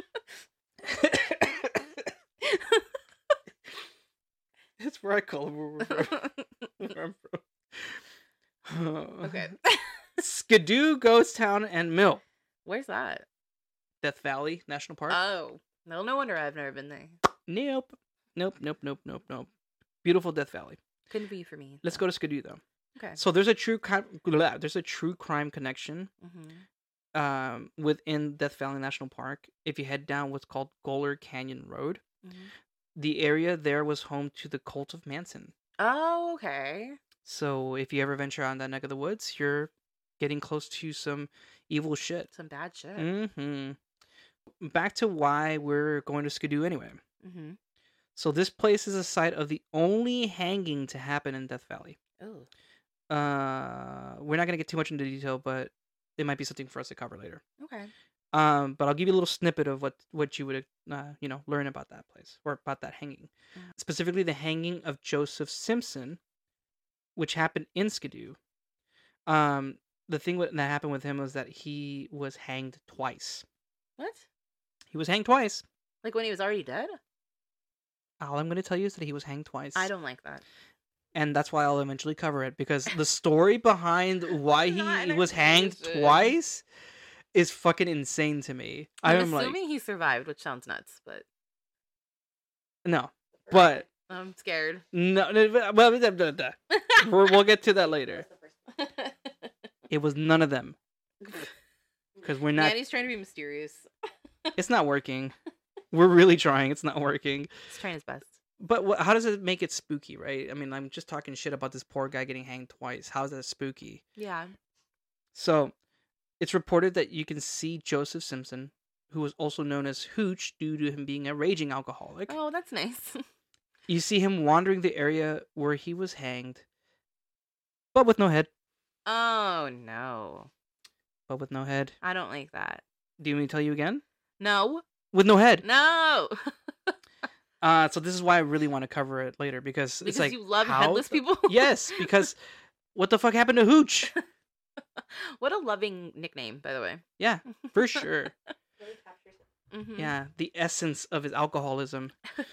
That's where I call them. Where, we're from- where I'm from. okay. Skidoo, Ghost Town, and Mill. Where's that? Death Valley National Park. Oh. No, no wonder I've never been there. nope. Nope. Nope. Nope. Nope. Nope. Beautiful Death Valley. Couldn't be for me. Let's go to Skidoo though. Okay. So there's a true crime. blah, There's a true crime connection hmm um, within Death Valley National Park. If you head down what's called Goler Canyon Road, Mhm. the area there was home to the cult of Manson. Oh, okay. So if you ever venture out in that neck of the woods, you're getting close to some evil shit. Some bad shit. hmm Back to why we're going to Skidoo anyway. Mm-hmm. So this place is a site of the only hanging to happen in Death Valley. Oh. Uh, we're not gonna get too much into detail, but it might be something for us to cover later. Okay. Um, but I'll give you a little snippet of what what you would uh, you know learn about that place or about that hanging, Mhm. specifically the hanging of Joseph Simpson, which happened in Skidoo. Um, the thing what- that happened with him was that he was hanged twice. What? He was hanged twice. Like when he was already dead? All I'm gonna tell you is that he was hanged twice. I don't like that. and that's why I'll eventually cover it because the story behind why I'm not he was entertained hanged with it. twice is fucking insane to me. I'm I'm like, assuming he survived, which sounds nuts, but no, but I'm scared. no, no, but- well, blah, blah, blah. We're- we'll get to that later. It was none of them because we're not. Natty's trying to be mysterious. It's not working. We're really trying. It's not working. He's trying his best. But wha how does it make it spooky, right? I mean, I'm just talking shit about this poor guy getting hanged twice. How is that spooky? Yeah. So it's reported that you can see Joseph Simpson, who was also known as Hooch due to him being a raging alcoholic. Oh, that's nice. You see him wandering the area where he was hanged, but with no head. oh no. But with no head. I don't like that. Do you want me to tell you again? No. With no head. No. Uh, so this is why I really want to cover it later because, because it's like you love how headless the- people. yes, because what the fuck happened to Hooch? what a loving nickname, by the way. Yeah, for sure. Mm-hmm. Really captures it. Mhm. Yeah, the essence of his alcoholism